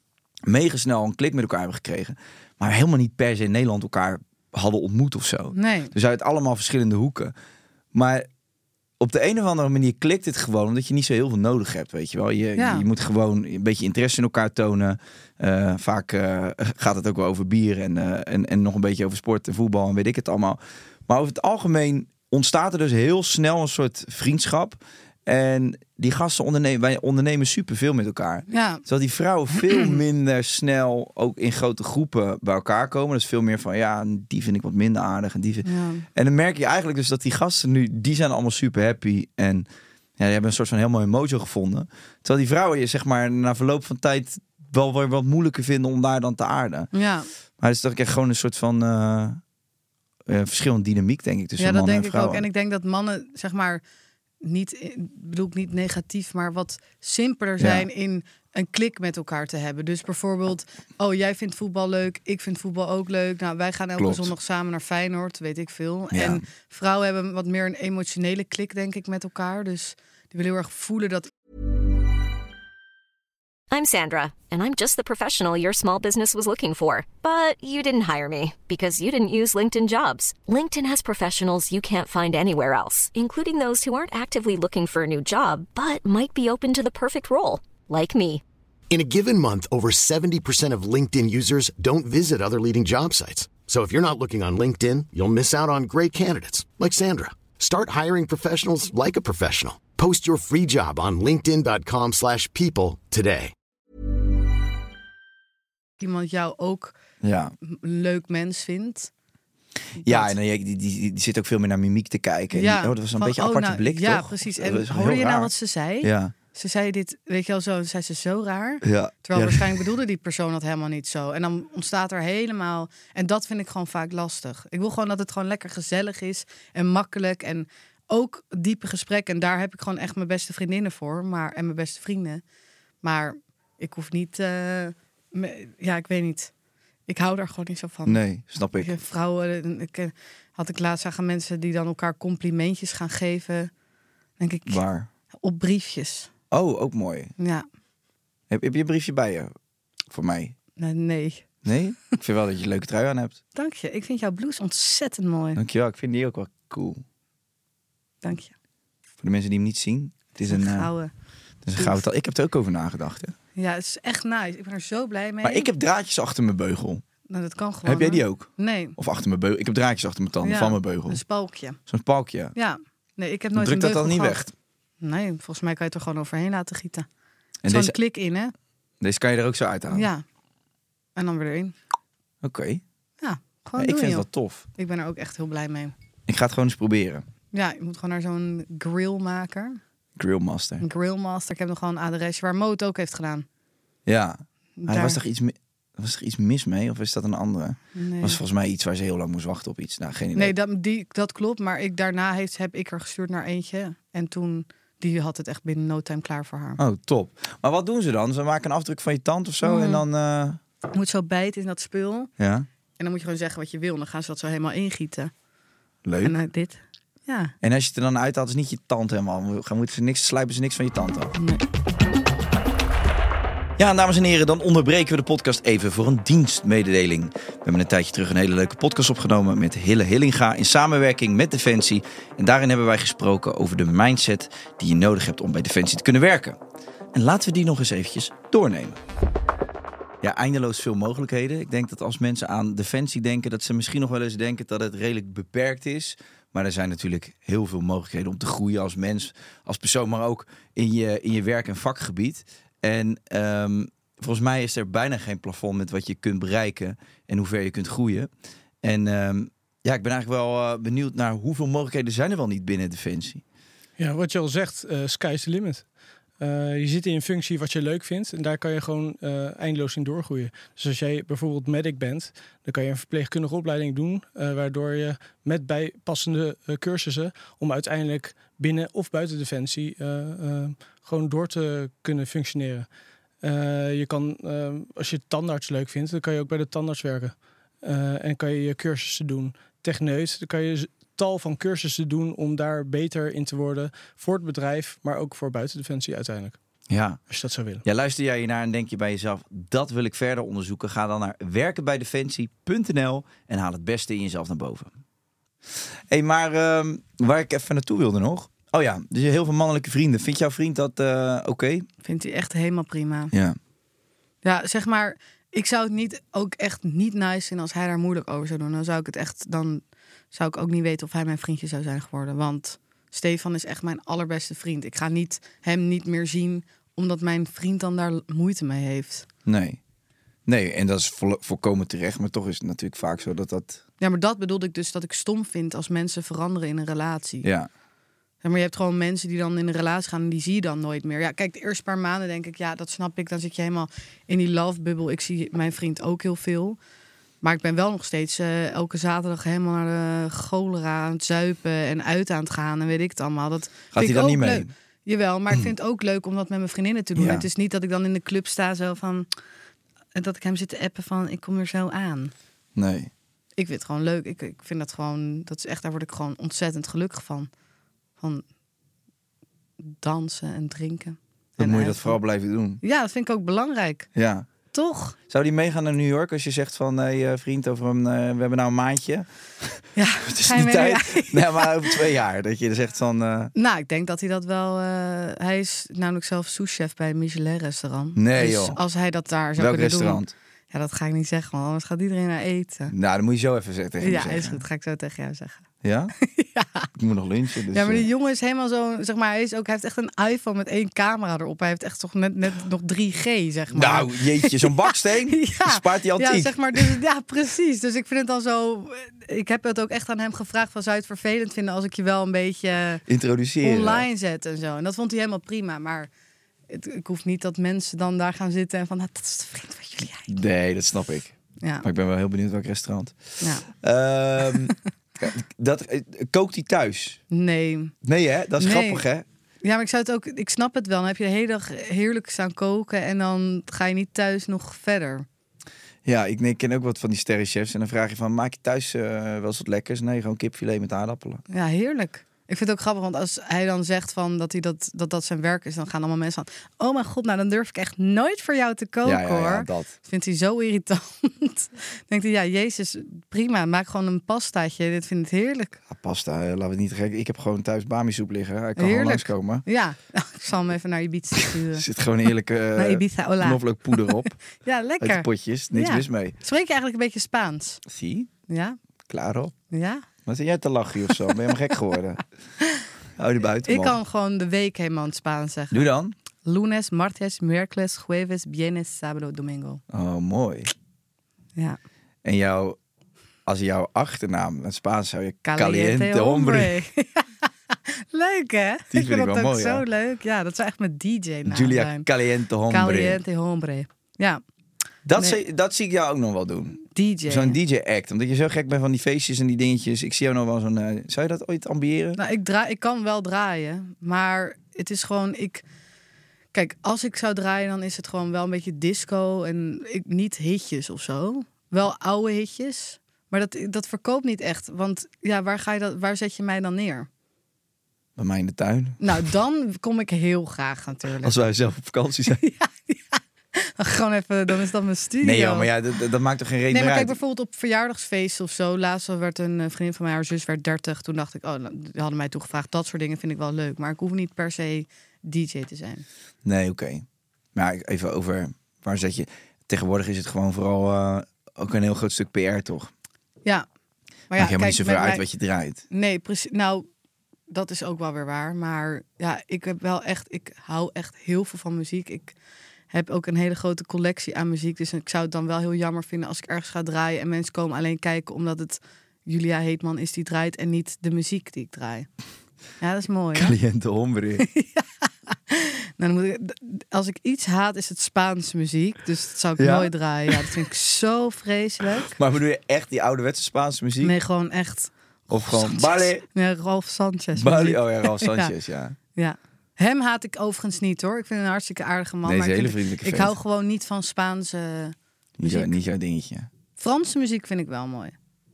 mega snel een klik met elkaar hebben gekregen. Maar helemaal niet per se in Nederland elkaar hadden ontmoet of zo. Nee. Dus uit allemaal verschillende hoeken. Maar op de een of andere manier klikt het gewoon omdat je niet zo heel veel nodig hebt, weet je wel. Je, Ja. je moet gewoon een beetje interesse in elkaar tonen. Eh, vaak eh, gaat het ook wel over bier en, eh, en, en nog een beetje over sport en voetbal en weet ik het allemaal. Maar over het algemeen ontstaat er dus heel snel een soort vriendschap. En die gasten ondernemen, wij ondernemen superveel met elkaar. Ja. Terwijl die vrouwen veel minder snel ook in grote groepen bij elkaar komen. Dus veel meer van ja, die vind ik wat minder aardig. En, die vind- Ja. en dan merk je eigenlijk dus dat die gasten nu, die zijn allemaal super happy. En ja, die hebben een soort van heel mooi mojo gevonden. Terwijl die vrouwen je zeg maar na verloop van tijd wel weer wat moeilijker vinden om daar dan te aarden. Ja. Maar het is toch echt gewoon een soort van eh, eh, verschillende dynamiek, denk ik, tussen ja, dat mannen denk ik en vrouwen. ook. En ik denk dat mannen, zeg maar, niet, bedoel ik niet negatief, maar wat simpeler zijn in een klik met elkaar te hebben. Dus bijvoorbeeld, oh jij vindt voetbal leuk, ik vind voetbal ook leuk. Nou, wij gaan elke Klopt. zondag samen naar Feyenoord, weet ik veel. Ja. En vrouwen hebben wat meer een emotionele klik, denk ik, met elkaar. Dus die willen heel erg voelen dat I'm Sandra, and I'm just the professional your small business was looking for. But you didn't hire me because you didn't use LinkedIn jobs. LinkedIn has professionals you can't find anywhere else, including those who aren't actively looking for a new job but might be open to the perfect role, like me. In a given month, over 70% of LinkedIn users don't visit other leading job sites. So if you're not looking on LinkedIn, you'll miss out on great candidates like Sandra. Start hiring professionals like a professional. Post your free job on linkedin.com/people slash people today. iemand jou ook Ja. een leuk mens vindt. Ja, Dat- en dan, die, die, die, die zit ook veel meer naar mimiek te kijken. En Ja, die- oh, dat was een van, beetje een oh, aparte nou, blik, Ja, toch? precies. Dat En was hoorde heel je nou raar. wat ze zei? Ja, Ze zei dit, weet je wel, zo, zei ze zo raar. ja. Terwijl ja. waarschijnlijk bedoelde die persoon dat helemaal niet zo. En dan ontstaat er helemaal. En dat vind ik gewoon vaak lastig. Ik wil gewoon dat het gewoon lekker gezellig is en makkelijk. En ook diepe gesprekken. En daar heb ik gewoon echt mijn beste vriendinnen voor. Maar, en mijn beste vrienden. Maar ik hoef niet. eh, me- ja, ik weet niet. Ik hou daar gewoon niet zo van. Nee, snap ik. Ik, vrouwen, eh, ik eh, had ik laatst aan mensen die dan elkaar complimentjes gaan geven. Denk ik, Waar? op briefjes. Oh, ook mooi. Ja, Heb, heb je een briefje bij je? Voor mij? nee, nee. Nee? ik vind wel dat je een leuke trui aan hebt. Dank je. Ik vind jouw blouse ontzettend mooi. Dankjewel, ik vind die ook wel cool. Dank je. Voor de mensen die hem niet zien. Het is een, eh, gouden. het is een gouden tal. Ik heb er ook over nagedacht. Hè. Ja, het is echt nice. Ik ben er zo blij mee. Maar ik heb draadjes achter mijn beugel. nou, dat kan gewoon. heb jij die hoor. ook? Nee. Of achter mijn beugel. Ik heb draadjes achter mijn tanden Ja, Dus van mijn beugel. Een spalkje. Zo'n palkje. Ja. Nee, ik heb Dan nooit druk een dat dan niet beugel weg. gehad. Nee, volgens mij kan je het er gewoon overheen laten gieten. En Zo'n deze, Oh. klik in, hè? deze kan je er ook zo uithalen. Ja. En dan weer erin. Oké. Ja, Ja, gewoon ik doen, vind het joh. wel tof. Ik ben er ook echt heel blij mee. Ik ga het gewoon eens proberen. Ja, je moet gewoon naar zo'n grillmaker. Grillmaster. Een grillmaster. Ik heb nog gewoon een adresje waar Mo het ook heeft gedaan. Ja. Maar er Daar. was toch, iets mi- er was toch iets mis mee? Of is dat een andere? Nee. was volgens mij iets waar ze heel lang moest wachten op iets. Nou, geen idee. Nee, dat, die, dat klopt. Maar ik, daarna heeft, heb ik er gestuurd naar eentje. En toen, die had het echt binnen no time klaar voor haar. Oh, top. Maar wat doen ze dan? Ze maken een afdruk van je tand of Mm. zo en dan... eh, Je moet zo bijten in dat spul. Ja, En dan moet je gewoon zeggen wat je wil. En dan gaan ze dat zo helemaal ingieten. leuk. En En, eh, dit. Ja. als je het er dan uithaalt, is niet je tand helemaal. We gaan- Moeten ze niks, slijpen ze niks van je tand af. Nee. Ja, en dames en heren, dan onderbreken we de podcast even voor een dienstmededeling. We hebben een tijdje terug een hele leuke podcast opgenomen met Hille Hillinga in samenwerking met Defensie. En daarin hebben wij gesproken over de mindset die je nodig hebt om bij Defensie te kunnen werken. En laten we die nog eens eventjes doornemen. Ja, eindeloos veel mogelijkheden. Ik denk dat als mensen aan defensie denken, dat ze misschien nog wel eens denken dat het redelijk beperkt is. Maar er zijn natuurlijk heel veel mogelijkheden om te groeien als mens, als persoon, maar ook in je, in je werk- en vakgebied. En ehm, volgens mij is er bijna geen plafond met wat je kunt bereiken en hoe ver je kunt groeien. En ehm, ja, ik ben eigenlijk wel eh, benieuwd naar hoeveel mogelijkheden zijn er wel niet binnen defensie. Ja, wat je al zegt, eh sky's the limit. Eh, eh, je zit in een functie wat je leuk vindt en daar kan je gewoon eh, eindeloos in doorgroeien. Dus als jij bijvoorbeeld medic bent, dan kan je een verpleegkundige opleiding doen, eh, waardoor je met bijpassende eh, cursussen om uiteindelijk binnen of buiten defensie eh, eh, gewoon door te kunnen functioneren. Eh, je kan, eh, als je tandarts leuk vindt, dan kan je ook bij de tandarts werken. Eh, en kan je je cursussen doen. Techneut, dan kan je z- tal van cursussen doen om daar beter in te worden. Voor het bedrijf, maar ook voor buitendefensie uiteindelijk. Ja. Als je dat zou willen. Ja, luister jij hiernaar en denk je bij jezelf, dat wil ik verder onderzoeken. Ga dan naar werkenbijdefensie.nl en haal het beste in jezelf naar boven. hey, maar ehm, waar ik even naartoe wilde nog. Oh ja, dus je hebt heel veel mannelijke vrienden. Vindt jouw vriend dat eh, oké? Vindt hij echt helemaal prima. Ja. Ja, zeg maar, ik zou het niet, ook echt niet nice vinden als hij daar moeilijk over zou doen. Dan zou ik het echt, dan zou ik ook niet weten of hij mijn vriendje zou zijn geworden. Want Stefan is echt mijn allerbeste vriend. Ik ga niet, hem niet meer zien, omdat mijn vriend dan daar moeite mee heeft. Nee. Nee, en dat is vo- volkomen terecht. Maar toch is het natuurlijk vaak zo dat dat... Ja, maar dat bedoelde ik dus dat ik stom vind als mensen veranderen in een relatie. Ja, Ja, maar je hebt gewoon mensen die dan in een relatie gaan en die zie je dan nooit meer. Ja, kijk, de eerste paar maanden denk ik, ja, dat snap ik. Dan zit je helemaal in die love-bubbel. Ik zie mijn vriend ook heel veel. Maar ik ben wel nog steeds eh, elke zaterdag helemaal naar de cholera aan het zuipen en uit aan het gaan en weet ik het allemaal. Dat vind hij ik dan ook niet mee? Hmm. leuk. Jawel, maar ik vind het ook leuk om dat met mijn vriendinnen te doen. Ja. Het is niet dat ik dan in de club sta zo van... Dat ik hem zit te appen van, ik kom er zo aan. nee. Ik vind het gewoon leuk. Ik, ik vind dat gewoon, dat is echt, daar word ik gewoon ontzettend gelukkig van. Van dansen en drinken. Dan En moet je dat uit- vooral blijven doen. Ja, dat vind ik ook belangrijk. Ja. Toch? Zou die meegaan naar New York als je zegt van... Hé hey, eh, vriend, over een, eh, we hebben nou een maandje. Ja, Het is ga je niet mee naar- tijd. Nee, maar over twee jaar. Dat je zegt van... eh, Nou, ik denk dat hij dat wel. eh, hij is namelijk zelf souschef bij een Michelin-restaurant. Nee, dus joh. als hij dat daar zou welk kunnen restaurant? doen. Ja, dat ga ik niet zeggen, want anders gaat iedereen naar eten. Nou, dat moet je zo even zeggen. Tegen me Ja, zeggen. is goed. Ga ik zo tegen jou zeggen. Ja? Ik moet nog lunchen. Dus, ja, maar die eh, jongen is helemaal zo. Zeg maar, hij, is ook, hij heeft echt een iPhone met één camera erop. Hij heeft echt toch net, net nog 3G, zeg maar. Nou, jeetje, zo'n baksteen. Ja, Spaart hij antiek. Ja, zeg maar, dus, ja, precies. Dus ik vind het dan zo... eh, Ik heb het ook echt aan hem gevraagd van... zou je het vervelend vinden als ik je wel een beetje Introduceren. online zet en zo? En dat vond hij helemaal prima, maar... Het, ik hoef niet dat mensen dan daar gaan zitten en van... Nou, dat is de vriend van jullie eigenlijk. Nee, dat snap ik. Ja, Maar ik ben wel heel benieuwd welk restaurant. ja. Ehm, dat, eh, kookt hij thuis? Nee. Nee, hè? Dat is Nee. grappig, hè? Ja, maar ik zou het ook... Ik snap het wel. Dan heb je de hele dag heerlijk staan koken... en dan ga je niet thuis nog verder. Ja, ik, nee, ik ken ook wat van die sterrenchefs. En dan vraag je van, maak je thuis eh, wel eens wat lekkers? Nee, gewoon kipfilet met aardappelen. Ja, heerlijk. Ik vind het ook grappig, want als hij dan zegt van dat, hij dat, dat dat zijn werk is, dan gaan allemaal mensen van... Oh mijn god, nou dan durf ik echt nooit voor jou te koken ja, ja, hoor. ja, dat. Vindt hij zo irritant. Denkt hij, ja, jezus, prima, maak gewoon een pastaatje. Dit vind ik heerlijk. Ah, pasta, eh, laten we het niet gek. Ik heb gewoon thuis bamisoep liggen. Hij kan gewoon heerlijk. langskomen. Ja, nou, ik zal hem even naar Ibiza Er sturen. zit gewoon heerlijke Naar eh, Ibiza, hola. knoflookpoeder op. Ja, Uit de lekker. potjes, niks Ja. mis mee. Spreek je eigenlijk een beetje Spaans? Zie, Ja, klaar op. ja. Wat zit jij te lachen hier of zo? Ben je helemaal gek geworden? Hou de buiten, Ik man. kan gewoon de week helemaal in het Spaans zeggen. Doe dan. Lunes, martes, miércoles, jueves, viernes, sábado, domingo. Oh, mooi. Ja. En jouw, als jouw achternaam, in het Spaans zou je Caliente, hombre. hombre. leuk hè? ik vind ik dat wel ook mooi, zo ja. leuk. Ja, dat zou echt mijn DJ naam Julia zijn. Caliente Hombre. Nou, Caliente hombre. Ja, Dat, Nee. zie, dat zie ik jou ook nog wel doen. DJ. Zo'n DJ-act. Omdat je zo gek bent van die feestjes en die dingetjes. Ik zie jou nog wel zo'n... eh, zou je dat ooit ambiëren? Nou, ik, draai, ik kan wel draaien, maar het is gewoon ik. Kijk, als ik zou draaien, dan is het gewoon wel een beetje disco en ik, niet hitjes of zo. Wel oude hitjes, maar dat, dat verkoopt niet echt. Want ja, waar, ga je dat, waar zet je mij dan neer? Bij mij in de tuin. Nou, dan kom ik heel graag natuurlijk. Als wij zelf op vakantie zijn. Gewoon even, dan is dat mijn studio. Nee joh, maar ja, dat, dat- dat maakt toch geen reden Nee, maar meer kijk uit? bijvoorbeeld op verjaardagsfeesten of zo. Laatst werd een eh, vriendin van mij, haar zus werd 30. Toen dacht ik, oh, nou, die hadden mij toegevraagd. Dat soort dingen vind ik wel leuk. Maar ik hoef niet per se DJ te zijn. Nee, oké. Maar even over... Waar zet je... Tegenwoordig is het gewoon vooral eh, ook een heel groot stuk PR, toch? Ja. Maar Maakt helemaal niet kijk, zoveel met uit mij- wat je draait. Nee, precies. Nou, dat is ook wel weer waar. Maar ja, ik heb wel echt, ik hou echt heel veel van muziek. Ik heb ook een hele grote collectie aan muziek. Dus ik zou het dan wel heel jammer vinden als ik ergens ga draaien en mensen komen alleen kijken omdat het Julia Heetman is die draait en niet de muziek die ik draai. Ja, dat is mooi. Hè? Caliente hombre. Nou, dan moet ik, d- als ik iets haat, is het Spaanse muziek. Dus dat zou ik Ja? nooit draaien. Ja, dat vind ik zo vreselijk. Maar bedoel je echt die ouderwetse Spaanse muziek? Nee, gewoon echt. Of gewoon Sanchez. Bali? Nee, Rolf Sanchez. Bali, muziek. oh ja, Ralf Sanchez, ja. Ja. Hem haat ik overigens niet hoor. Ik vind hem een hartstikke aardige man. Nee, maar is een ik, hele vind- vriendelijke ik vent. hou gewoon niet van Spaanse. Niet, jou, Muziek. niet jouw dingetje. Franse muziek vind ik wel mooi.